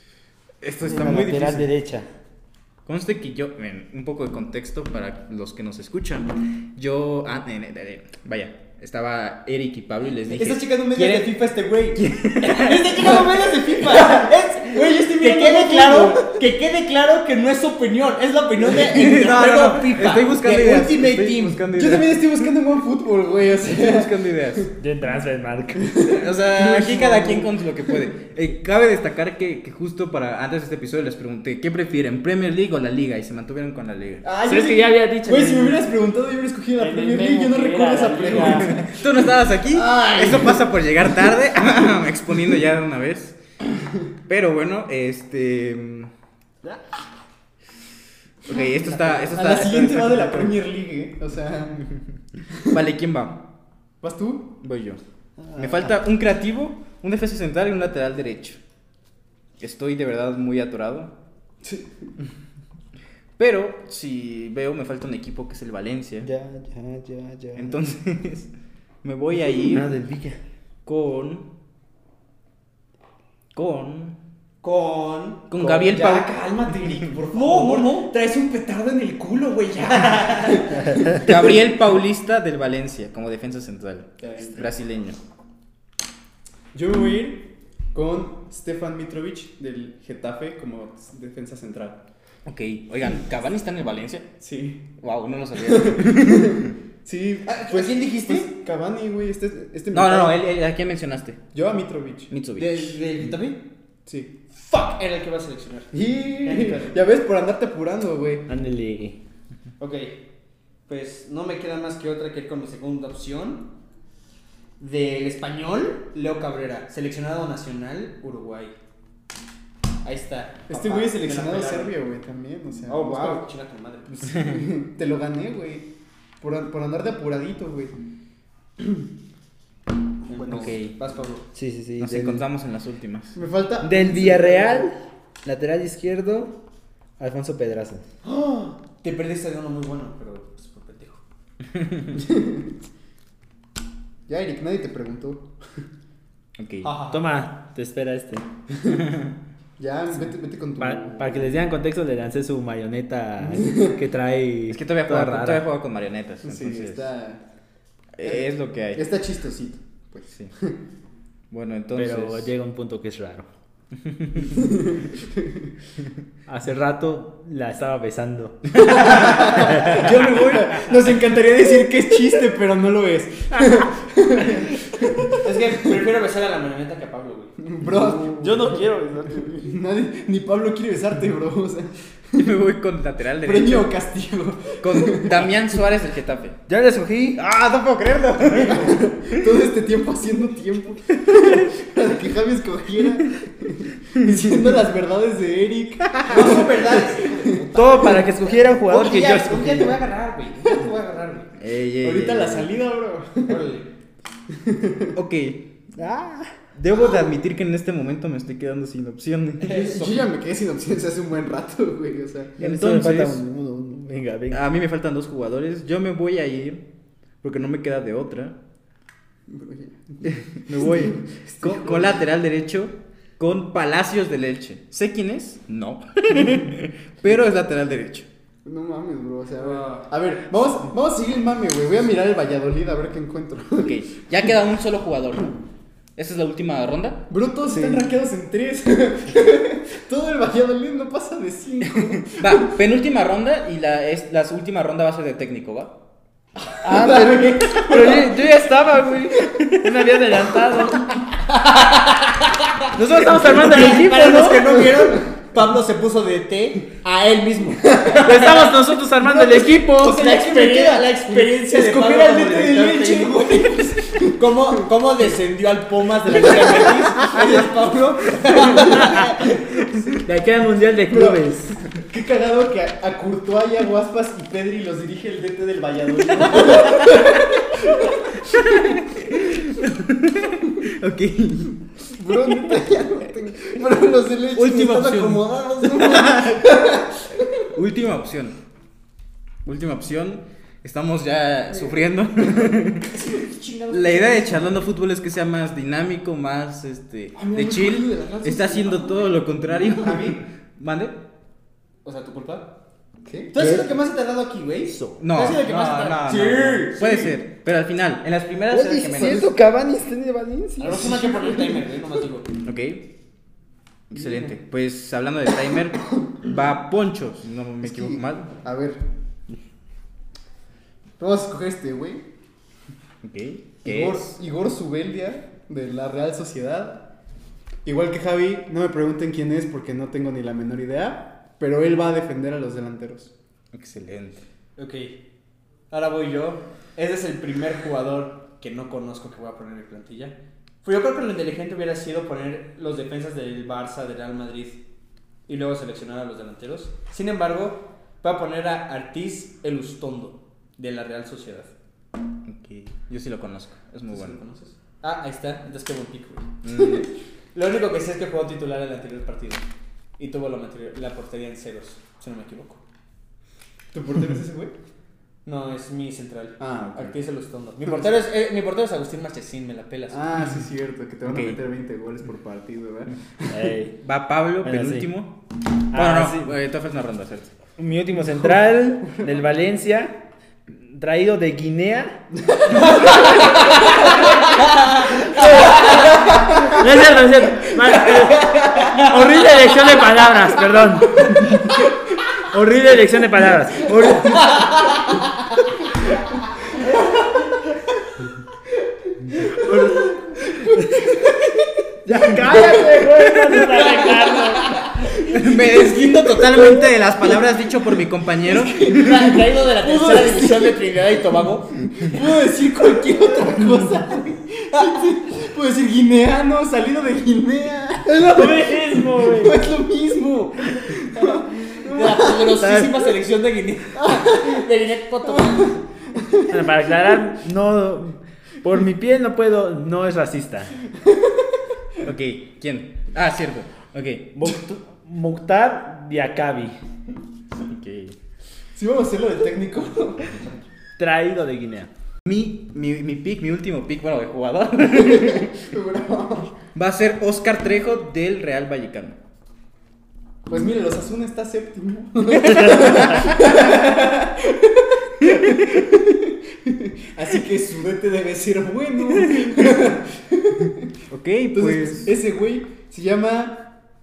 Esto Pues está La muy lateral difícil. derecha. Conste que yo, miren, un poco de contexto para los que nos escuchan. Yo, ah, ne, ne, ne, ne, vaya, estaba Eric y Pablo y les dije. Está checando medias ¿quieren- de FIFA este güey. Está checando medias de FIFA. Es- este Güey, yo estoy que mirando quede el claro, que quede claro que no es su opinión, es la opinión de el No, no, juego no, FIFA. estoy buscando de ideas, Ultimate estoy Team. buscando Yo también estoy buscando en OneFootball, güey. O Estoy sea, buscando ideas. De Transfermark. O sea, aquí cada quien con lo que puede. Eh, cabe destacar que, que justo para antes de este episodio les pregunté, ¿qué prefieren, Premier League o la Liga? Y se mantuvieron con la Liga. Ay, Pero es yo- que ya había dicho. Güey, si me hubieras preguntado, yo hubiera escogido la En el Premier League. Yo no memo que recuerdo era esa la pregunta. liga. Tú no estabas aquí. Ay. Eso pasa por llegar tarde, exponiendo ya de una vez. Pero bueno, este. Ok, esto está. Esto A está la esto siguiente está va de la complicado. Premier League, ¿eh? O sea, Vale, ¿quién va? ¿vas tú? Voy yo. Ah. Me falta un creativo, un defensa central y un lateral derecho. Estoy de verdad muy atorado. Pero si veo, me falta un equipo que es el Valencia. Ya, ya, ya, ya. Entonces, me voy a ir Nada del Villa. con. Con. Con. Con Gabriel ya, Pau- Cálmate, Eric, por favor. No, no, no. Traes un petardo en el culo, güey, ya. Gabriel Paulista del Valencia como defensa central. Brasileño. Yo me voy a ir con Stefan Mitrovic del Getafe como defensa central. Ok, oigan, Cavani está en el Valencia. Sí. Wow, no lo sabía. Sí. Ah, ¿a quién dijiste? pues, Cavani, güey. Este, este No, no, mitad. no, eh. él, él- ¿a quién mencionaste? Yo a Mitrovic. Mitsubishi. ¿Del del también? Sí. Fuck, era el que va a seleccionar. Y... Ya ves, por andarte apurando, güey. Ándale. Ok. Pues no me queda más que otra que ir con mi segunda opción. Del español, Leo Cabrera, seleccionado nacional, Uruguay. Ahí está. Este Papá, güey es me la seleccionado pelaron. serbio, güey, también. O sea, Oh, no es wow. Chinga tu madre. como- Te lo gané, güey. Por, an- por andar de apuradito, güey. Bueno, Ok. vas, Pablo. Sí, sí, sí. Nos del, encontramos en las últimas. Me falta. del Villarreal, lateral izquierdo, Alfonso Pedraza. ¡Ah! Te perdiste de uno muy bueno, pero pues por pendejo. Ya, Eric, nadie te preguntó. Ok. Ajá. Toma, te espera este. Ya, vete, vete con tu. Pa- para que les digan contexto, le lancé su marioneta que trae. Es que todavía toda juega, rara. todavía juega con marionetas. Sí, entonces, está. eh, Es lo que hay. Está chistosito. Pues. Sí. Bueno, entonces. Pero llega un punto que es raro. Hace rato la estaba besando. Yo me voy. Nos encantaría decir que es chiste, pero no lo es. Es que prefiero besar a la marioneta que a Pablo, güey. Bro, Yo no quiero besarte. nadie, ni Pablo quiere besarte, bro. O sea, Yo me voy con lateral premio derecho. o castigo. Con Damián Suárez del Getafe. Ya le escogí. ¡Ah, no puedo creerlo! Todo este tiempo haciendo tiempo. Para que Javi escogiera. Diciendo las verdades de Eric. No son verdades. Todo para que escogiera un jugador Un que día- yo Un día te escogí. voy a agarrar, güey. Un día te voy a agarrar, güey. Ey, ey, Eh, Ahorita ey, la ey. salida, bro. Órale. Ok. Debo de admitir que en este momento me estoy quedando sin opciones. Yo ya me quedé sin opciones hace un buen rato, güey. O sea, Entonces, Venga, venga. a mí me faltan dos jugadores. Yo me voy a ir porque no me queda de otra. bro, ya. Me voy con, con lateral derecho con Palacios del Elche. ¿Sé quién es? No. Pero es lateral derecho. No mames, bro. O sea, a ver, a ver, vamos, vamos a seguir el mame, güey. Voy a mirar el Valladolid a ver qué encuentro. Ok, ya queda un solo jugador. ¿Esa es la última ronda? Bro, todos están rankeados en 3. Todo el Valladolid no pasa de 5. Va, penúltima ronda y la, es, la última ronda va a ser de técnico, ¿va? Ah, pero, pero yo, yo ya estaba, güey. Yo me había adelantado. Nosotros estamos armando el equipo, Para los ¿no? que no vieron, Pablo se puso de T a él mismo. Pero estamos nosotros armando el equipo. la, experiencia, la experiencia de Escupir al Pablo como DT de director leche, técnico. ¿Cómo, cómo descendió al Pumas de la Liga MX? Ahí es Pablo. De aquí al Mundial de Bro. Clubes. Qué cagado que a, a Courtois y a Guaspas y Pedri los dirige el DT del Valladolid. Ok. Bro, neta, ya no tengo. Bro, los de Última leche Última están opción. acomodados, "Ah, no mames. Última opción. Última opción. Estamos ya sufriendo. La idea de charlando fútbol es que sea más dinámico, más este Ah, no, de no, no, chill. de la raza, Está sí. haciendo todo lo contrario. ¿A mí? ¿Mande? O sea, tu culpa. ¿Qué? Tú has sido el que más ha tardado aquí, güey. No. Tú has sido el que no, más ha no, tardado. Pues, no, no. Puede ser, pero al final, en las primeras era el que menos. Cavani está en el Valencia. A lo mejor hay que poner el timer, güey, nomás digo. Ok. Excelente. Pues hablando de timer, va Poncho, si no me equivoco mal. A ver. Vamos a escoger este, güey. Ok. ¿Qué Igor, es? Igor Zubeldia, de la Real Sociedad. Igual que Javi, no me pregunten quién es porque no tengo ni la menor idea, pero él va a defender a los delanteros. Excelente. Ok, ahora voy yo. Ese es el primer jugador que no conozco que voy a poner en mi plantilla. Fui yo creo que lo inteligente hubiera sido poner los defensas del Barça, del Real Madrid y luego seleccionar a los delanteros. Sin embargo, voy a poner a Artis Elustondo de la Real Sociedad. Ok. Yo sí lo conozco. Es muy ¿Tú sí bueno. lo conoces? Ah, ahí está. Entonces qué buen pick, güey. Mm, Lo único que sé es que jugó titular en el anterior partido y tuvo la, materi- la portería en ceros, si no me equivoco. ¿Tu portero es ese güey? No, es mi central. Ah, ok. Artis Elustondo. Mi portero es, eh, mi portero es Agustín Marchesín, me la pelas. Ah, sí, es cierto, que te van Ok. a meter 20 goles por partido, ¿verdad? Ey. Mm. Va Pablo, Bueno, sí. penúltimo. Ah, bueno, no, eh, tú haces una ronda, ¿cierto? Mi último central del Valencia, traído de Guinea. no es cierto, no es cierto. Mal- eh, Horrible elección de palabras, perdón. Horrible elección de palabras. Hor- Hor- ya cállate, güey, no te está dejando. Me desquindo totalmente de las palabras dicho por mi compañero. Tra- Traído de la tercera división de Trinidad y Tobago. Puedo decir cualquier otra cosa. Puedo decir guineano, salido de Guinea. Es lo mismo, güey. Es lo mismo. De la poderosísima selección de Guinea. De Guinea Cotonou. Bueno, para aclarar, no. Por mi piel no puedo. No es racista. Ok, ¿quién? Ah, cierto. Ok. Mokt- Mokhtar Diakabi, Si vamos a hacerlo de técnico. traído de Guinea. Mi, mi, mi pick, mi último pick, bueno, de jugador, Bro. va a ser Oscar Trejo del Real Vallecano. Pues mire, los Asuna está séptimo. Así que su vete debe ser bueno. Ok, Pues Entonces, ese güey se llama